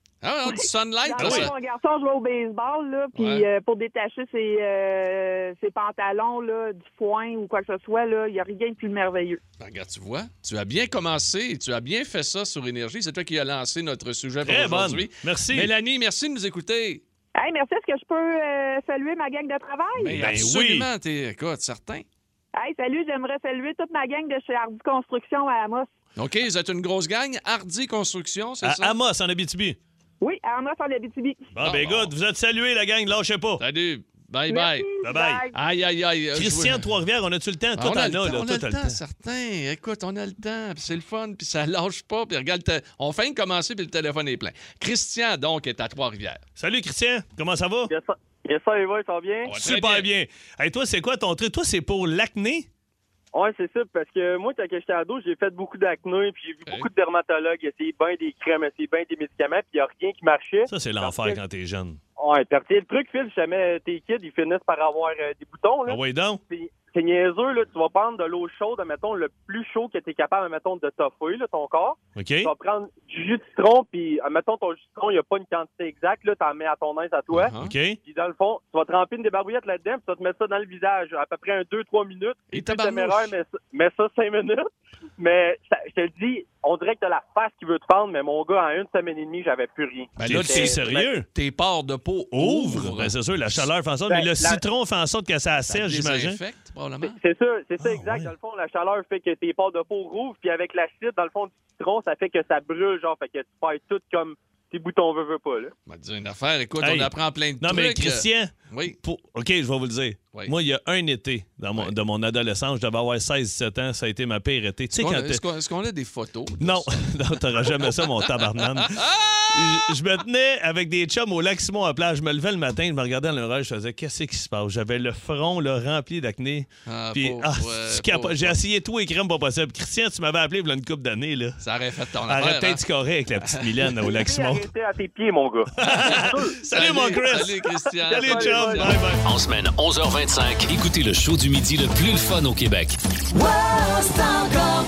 Ah, non, du sunlight, là, Dans le fond, ça. Mon garçon joue au baseball, là, puis Ouais. euh, pour détacher ses, euh, ses pantalons là, du foin ou quoi que ce soit, là, il n'y a rien de plus merveilleux. Ben, regarde, tu vois, tu as bien commencé, tu as bien fait ça sur Énergie. C'est toi qui as lancé notre sujet pour Très bonne. aujourd'hui. Merci. Mélanie, merci de nous écouter. Hey, merci. Est-ce que je peux euh, saluer ma gang de travail? Ben, Ben oui. absolument, t'es écoute, certain. Hey, salut, j'aimerais saluer toute ma gang de chez Hardy Construction à Amos. OK, vous êtes une grosse gang. Hardy Construction, c'est à ça? Amos, en Abitibi. Oui, à Amras en Abitibi. Bon, Ah, ben bon. good, vous êtes salués, la gang, lâchez pas. Salut. Bye bye. Merci, Bye-bye. bye. Aïe, aïe, aïe. euh, Christian je- Trois-Rivières, on a-tu le temps? Ah, Toi, on t'en a as, le temps, là. on Toi, a t'as le temps, certain. Écoute, on a le temps, puis c'est le fun, puis ça lâche pas, puis regarde, le te- on fait de commencer, puis le téléphone est plein. Christian, donc, est à Trois-Rivières. Salut, Christian, comment ça va? Yes, sir. Yes, sir, les boys, ça va bien? Ouais, très Super bien. Hey, toi, c'est quoi ton truc? Toi, c'est pour l'acné? Ouais, c'est ça, parce que moi, quand j'étais ado, j'ai fait beaucoup d'acné, puis j'ai vu Hey. beaucoup de dermatologues essayer bien des crèmes, essayer bien des médicaments, puis il n'y a rien qui marchait. Ça, c'est l'enfer quand t'es jeune. Ouais, puis tu sais, le truc, Phil, jamais tes kids, ils finissent par avoir euh, des boutons, là. Ah oui, donc? C'est- C'est niaiseux, là. Tu vas prendre de l'eau chaude, mettons, le plus chaud que tu es capable, mettons, de toffer, là, ton corps. OK? Tu vas prendre du jus de citron, puis, mettons, ton jus de citron, il n'y a pas une quantité exacte, là. T'en mets à ton aise à toi. Ah. OK? Puis dans le fond, tu vas tremper une débarbouillette là-dedans, puis tu vas te mettre ça dans le visage à peu près un 2-3 minutes. Et Plus tabarnouche. mais, ça- mais ça 5 minutes. Mais ça- je te le dis, on dirait que t'as la face qui veut te pendre, mais mon gars, en une semaine et demie, j'avais plus rien. Ben T'es- là, t'es t'es- sérieux? Tes pores de peau Ouvre! ouvrent. Ben, c'est sûr, la chaleur fait en sorte. Ben, mais le la- citron fait en sorte que ça Ça te sèche, j'imagine. désinfecte, C'est- probablement. C'est ça, c'est ça Ah, exact. ouais. Dans le fond, la chaleur fait que tes pores de peau rouvrent, puis avec l'acide, dans le fond du citron, ça fait que ça brûle, genre, fait que tu perds tout comme tes boutons veut, veut pas, là. Je vais te dire une affaire. Écoute, Hey. on apprend plein de Non, trucs. mais Christian, euh, Oui. pour- OK, je vais vous le dire. Oui. Moi, il y a un été dans mon, Oui. de mon adolescence, je devais avoir 16-17 ans, ça a été ma pire été. Tu sais, Est-ce qu'on quand a- t'es- Est-ce qu'on est-ce qu'on a des photos? de Non, ça? non, t'auras jamais ça, mon tabarnane. Je, je me tenais avec des chums au lac Simon à plage. Je me levais le matin, je me regardais dans le l'oreille, je faisais qu'est-ce qui se passe? J'avais le front là, rempli d'acné. Ah, Puis pauvre, ah, ouais, tu capotes. pauvre. j'ai essayé tous les crèmes pas possible. Christian, tu m'avais appelé il y a une couple d'années. là. Ça aurait fait ton Elle aurait affaire. peut-être hein? scoré avec la petite Mylène au lac T'es Simon. arrêté à tes pieds, mon gars. Salut, mon Chris! Salut, Christian. Salut, Salut, chum! bye. Bye, bye. En semaine 11h25, écoutez le show du midi le plus le fun au Québec.